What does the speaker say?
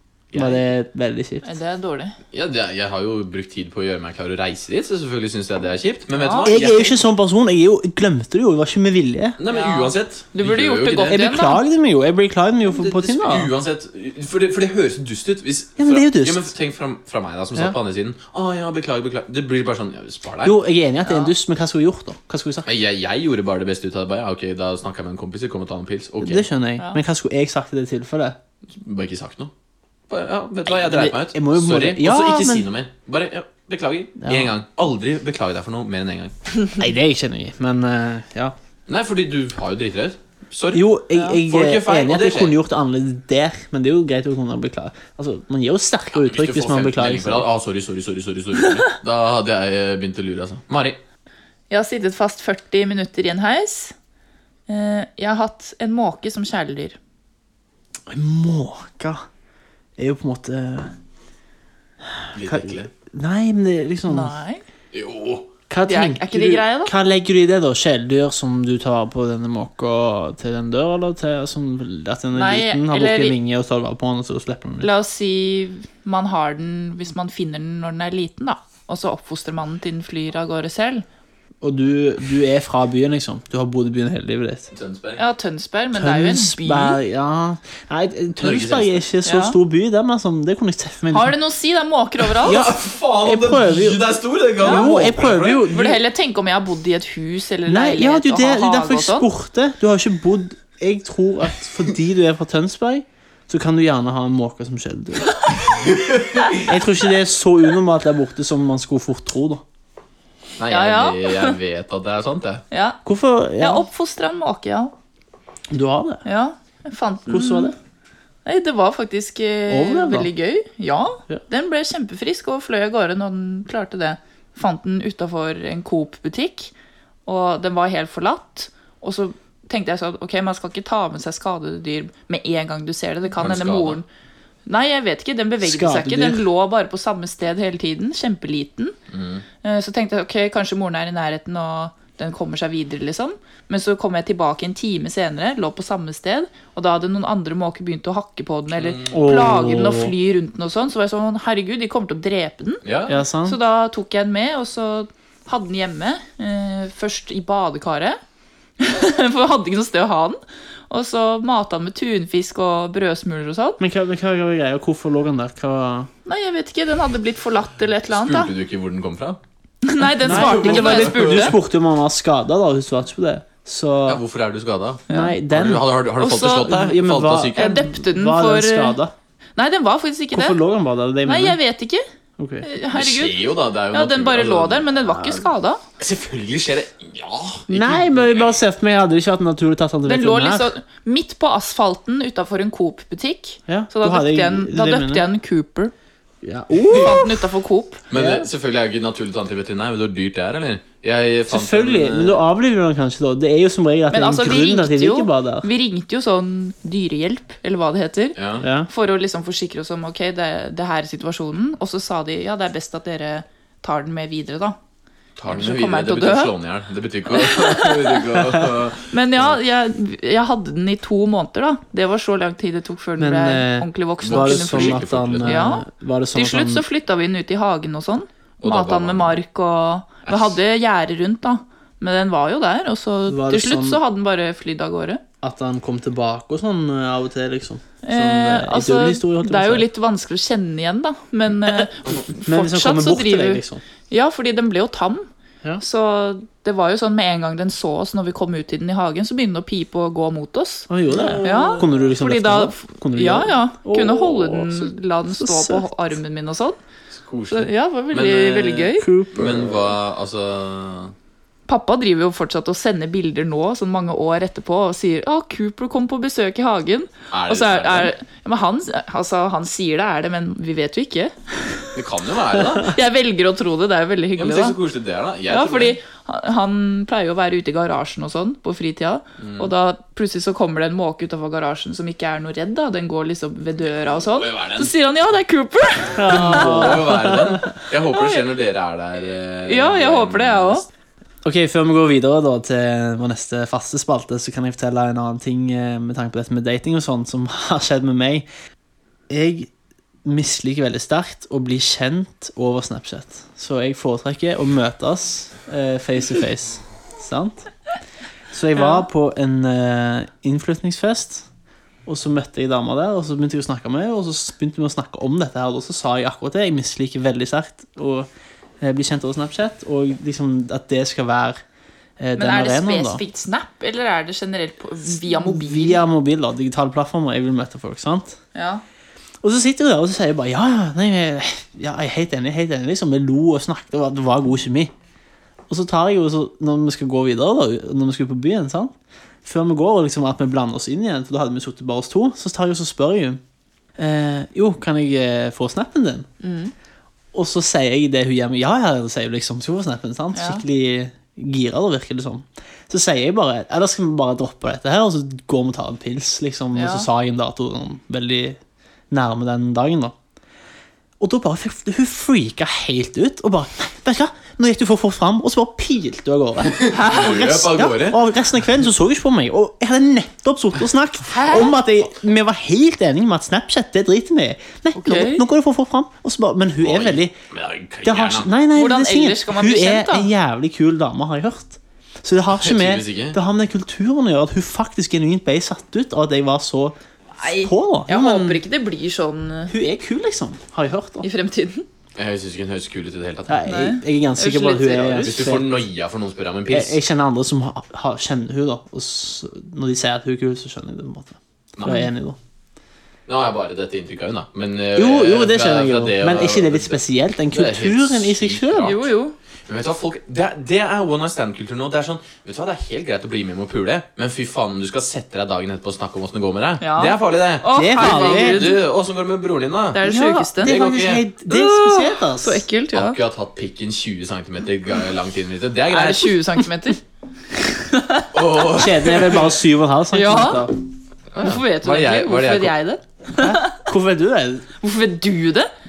Var det veldig kjipt? Det er dårlig. Ja, det, jeg har jo brukt tid på å gjøre meg klar og reise dit, så selvfølgelig syns jeg det er kjipt. Men vet du Ja. hva? Jeg er jo ikke sånn person. Jeg, er jo, jeg glemte det jo. Det var ikke med vilje. Nei, men Ja. uansett Du burde gjør gjort jo det ikke godt. Jeg beklagde meg jo. Jeg beklaget meg jo for, Det, på det, Tinder. uansett, for det, for det høres jo dust ut. Hvis, Ja, men det er jo fra- dust. Ja, men tenk fra, fra meg, da, som Ja. satt på andre siden. Å ja, beklager, beklager. Det blir bare sånn ja, Spar deg. Jo, jeg er enig i at det er en dust, men hva skulle hun gjort, da? Hva skulle hun sagt? Men Jeg, jeg gjorde bare det beste ut av det. Bare, ja, ok, Da snakka jeg med en kompis. Kom og ta en pils. Ok, Det skjønner jeg. Men hva skulle jeg sagt i det tilfellet? Bare ikke sagt noe. Bare, ja, vet du hva, jeg dreit meg ut. Jeg må jo- Sorry. Ja, og så ikke men- si noe mer. Bare ja, beklager. Én gang. Aldri beklage deg for noe mer enn én gang. Nei, det er jeg ikke enig i, men eh, ja. Nei, fordi du har jo driti deg ut. Sorry. Jo, jeg, Folk jeg gjør feil, er enig i og at jeg det skjer. kunne gjort det annerledes der, men det er jo greit å kunne beklage. Altså, Man gir jo sterkere uttrykk hvis man beklager. seg. Ah, sorry, sorry, sorry, sorry, sorry, sorry. Da hadde jeg eh, begynt å lure, altså. Mari. Jeg har sittet fast 40 minutter i en heis. Eh, Jeg har hatt en måke som kjæledyr. Måka er jo på en måte Litt Hva- ekkelt. Nei, men det er liksom Nei. Jo. Hva Det er- er tenker ikke det du- greia, da? Hva legger du i det, da? Kjæledyr som du tar på denne måka til den dør, eller til som, at den er Nei, liten, har eller- brukket vinge og tar vare på den, og så slipper den ut? La oss si man har den hvis man finner den når den er liten, da. Og så oppfostrer man den til den flyr av gårde selv. Og du, du er fra byen, liksom? Du har bodd i byen hele livet ditt? Tønsberg. Ja, Tønsberg, men det er jo en by. Tønsberg, ja Nei, Tønsberg eldste. er ikke så Ja. stor by, det, men som, det kunne jeg sett for meg. Har Liksom. det noe å si? Det er måker overalt. Ja, faen, Jeg om den prøver jo- byen er stor! Det kan Jo, jeg prøver jo Burde heller tenke om jeg har bodd i et hus eller Nei, ja, leilighet det er jo det, det og er har derfor hage jeg og sånn. spurte. Du har ikke bodd Jeg tror at fordi du er fra Tønsberg, så kan du gjerne ha en måke som kjæledyr. Jeg tror ikke det er så unormalt der borte som man skulle fort tro, da. Nei, Ja, ja. jeg, jeg vet at det er sant, jeg. Ja. Hvorfor Jeg ja, har oppfostra en måke, ja. Du har det? ja. Jeg fant den. Hvordan var det? Nei, det var faktisk eh, Overlevde den? veldig gøy. Ja, Ja. Den ble kjempefrisk og fløy av gårde når den klarte det. Fant den utafor en Coop-butikk, og den var helt forlatt. Og så tenkte jeg sånn Ok, man skal ikke ta med seg skadede dyr med en gang du ser det. Det kan Var den hende skadet? moren Nei, jeg vet ikke. Den bevegde seg ikke. Den Skadedyr. lå bare på samme sted hele tiden. Kjempeliten. Eh, Så tenkte jeg ok, kanskje moren er i nærheten og den kommer seg videre. liksom. Men så kom jeg tilbake en time senere, lå på samme sted, og da hadde noen andre måker begynt å hakke på den eller plage den Mm. og Åh. fly rundt den. og sånn. Så var jeg sånn, herregud, de kommer til å drepe den. Ja. Ja, sant? Så da tok jeg den med, og så hadde den hjemme. Eh, først i badekaret, for jeg hadde ikke noe sted å ha den. Og så mata den med tunfisk og brødsmuler og sånn. Men hva, men hva var greia? Hvorfor lå han der? Hva Nei, jeg vet ikke, den hadde blitt forlatt eller et eller Spurte annet. du ikke hvor den kom fra? da. Nei, den Nei, svarte men det ikke når var jeg litt, du spurte. spurte om han var skada, da. Hun svarte ikke på det. Så Ja, hvorfor er du skada? Nei, Har, den du- har, du- har du falt og Også- slått deg? Ja, men Falt av hva- sykkelen? Jeg døpte den var for den skada. Nei, den var faktisk ikke Hvorfor det. lå han bare der? Det Nei, jeg mener jeg. vet ikke. Ok. Det Herregud. skjer jo, da. Det er jo Ja, den naturlig, bare altså. lå der, men den var ikke skada. Selvfølgelig skjer det Ja! ikke- Nei, men jeg bare ser for meg jeg hadde ikke hatt naturlig tatt han til Den lå veterinær. liksom midt på asfalten utafor en Coop-butikk. Ja, Så da da hadde døpte jeg jeg- den, det da er det jeg døpte jeg den Cooper. Ja. Oh! Fant den utenfor Coop. Men eh, selvfølgelig er det ikke naturlig å ta den til veterinær. Vet du hvor dyrt det er, eller? Jeg fant Selvfølgelig, en, eh, men da avliver du den kanskje, da. Det er jo som regel at det Men er en altså, vi grunn til at de ringte jo, ligger bare der. vi ringte jo sånn dyrehjelp, eller hva det heter. ja. Ja. For å liksom forsikre oss om ok, det, det her er situasjonen. Og så sa de ja, det er best at dere tar den med videre, da. Tar den Så med kommer videre. Det han til å betyr dø. slå den i hjel. Det betyr ikke å det betyr ikke å- Men ja, jeg, jeg hadde den i to måneder, da. Det var så lang tid det tok før Men, den ble eh, ordentlig voksen. og Var det kunne sånn fly. at han eh, Ja. Var det sånn Til slutt at så han flytta vi den ut i hagen og sånn. Og da Mata var den med den- mark og Vi hadde gjerde rundt, da. Men den var jo der. Og så Var til det slutt sånn- så hadde den bare flydd av gårde. At han kom tilbake og sånn eh, av og til, liksom? Sånn Eh, eh, altså, idyllehistorie, holdt jeg det på å er jo si. litt vanskelig å kjenne igjen, da. Men eh, Men hvis han fortsatt kommer så bort til driver deg, vi liksom. Ja, fordi den ble jo tam. Ja. Så det var jo sånn med en gang den så oss når vi kom ut i den i hagen, så begynte den å pipe og gå mot oss. Han gjorde det? Ja, Kunne du liksom Fordi løfte da han opp? Kunne du Ja, gjøre det? ja. Kunne Åh, holde den, så- la den så stå på søtt. armen min og sånn. Så, Koselig. ja, det var veldig, Men, eh, veldig gøy. Cooper. Men hva Altså Pappa driver jo fortsatt og sender bilder nå, sånn mange år etterpå, og sier «Å, Cooper kom på besøk i hagen». er Og det, så er, er ja, men han, altså, han sier det er det, men vi vet jo ikke. det kan jo være det, da. Jeg velger å tro det, det er jo veldig Ja, men hyggelig, Tenk så da. koselig det er, da. Jeg Ja, tror fordi det. han han pleier jo å være ute i garasjen og sånn på fritida, Mm. og da plutselig så kommer det en måke utafor garasjen som ikke er noe redd, da. Den går liksom ved døra og sånn. Det må jo være den. Så sier han ja, det er Cooper! Det må jo være den. Jeg håper det skjer når dere er der. eh, Ja, jeg håper det, jeg òg. Ok, Før vi går videre da til vår neste faste spalte, så kan jeg fortelle en annen ting eh, med tanke på dette med dating og sånn, som har skjedd med meg. Jeg misliker veldig sterkt å bli kjent over Snapchat. Så jeg foretrekker å møtes eh, face to face. Sant? Så jeg var på en eh, innflytningsfest, og så møtte jeg dama der, og så begynte jeg å snakke med henne, og så begynte vi å snakke om dette her, og så sa jeg akkurat det. Jeg misliker veldig sterkt å eh, bli kjent over Snapchat, og liksom at det skal være eh, Men den er det arenaen, da. spesifikt Snap, eller er det generelt på, via mobil? Via mobil, da. Digitale plattformer. Jeg vil møte folk, sant? Ja. Og så sitter jeg der og så sier jeg bare ja, ja, nei, jeg- ja, jeg er helt enig. helt enig liksom, Vi lo og snakket, og det var god kjemi. Og så tar jeg jo, så, når vi skal gå videre, da, når vi skal på byen sant? Før vi går, og liksom at vi blander oss inn igjen, for da hadde vi sittet bare oss to, så tar jeg og så spør jeg henne eh, Jo, kan jeg eh, få snappen din? Og så sier jeg det hun gjør meg. Ja, ja, ja», sier hun liksom. Så hun får snappen. sant? Ja. Skikkelig gira, da, virker det som. Så sier jeg bare Eller skal vi bare droppe dette her, og så går vi og tar en pils, liksom. Ja. Og så sa jeg en dato sånn, veldig nærme den dagen, da. Og da bare fikk, Hun freaka helt ut og bare «Nei, Vet du hva, nå gikk du for fort fram, og så bare pilte hun av gårde. Og Løp av gårde. ja, og resten av kvelden så så hun ikke på meg, og jeg hadde nettopp sittet og snakket om at jeg, vi var helt enige om at Snapchat, det driter vi i. Nei, nå, Ok. nå går det for fort fram. Og så bare, men hun er veldig det har, ikke- nei, nei, Hvordan det er sikkert. ellers skal man bli kjent, da? Hun er en jævlig kul dame, har jeg hørt. Så det har ikke med, Tydeligvis ikke. det har med kulturen å gjøre, at hun faktisk genuint ble satt ut av at jeg var så Nei, på. da. jeg Jo, men håper ikke det blir sånn eh, Hun er kul, liksom, har jeg hørt. da. i fremtiden. Jeg syns ikke hun høres kul ut i det hele Nei, tatt. jeg, jeg er ganske sikker på at hun er Hvis du får noia for noen spør om en jeg, pils jeg kjenner andre som har, har, kjenner hun da og s- Når de sier at hun er kul, så skjønner jeg det. på en måte For jeg er enig da Nå har jeg bare dette inntrykket av henne, da. Men, eh, Jo, jo, det skjønner jeg jo Men er ikke det litt spesielt? Den er helt kulturen i seg sykt selv rart. Jo, jo. Men vet du hva, folk, det, er- det er one night stand-kultur nå. Det er sånn, vet du hva, det er helt greit å bli med med å pule, men fy faen om du skal sette deg dagen etterpå og snakke om åssen det går med deg. Ja. Det er farlig, det. Å, Det er farlig. herregud. Du, Åssen går det med broren din, da? Det er det Ja, sjukeste. Det Det er går faktisk ikke. helt Det er spesielt, ass Så ekkelt, ja. Akkurat hatt pikken 20 cm langt inn i det. Det er Er det greit. 20 cm? Åh, Kjeden er vel bare 7,5 cm Ja. Hvorfor vet du Var det jeg- det var egentlig? Hvorfor det jeg vet jeg det? Hvorfor vet du det? Hvorfor vet du det?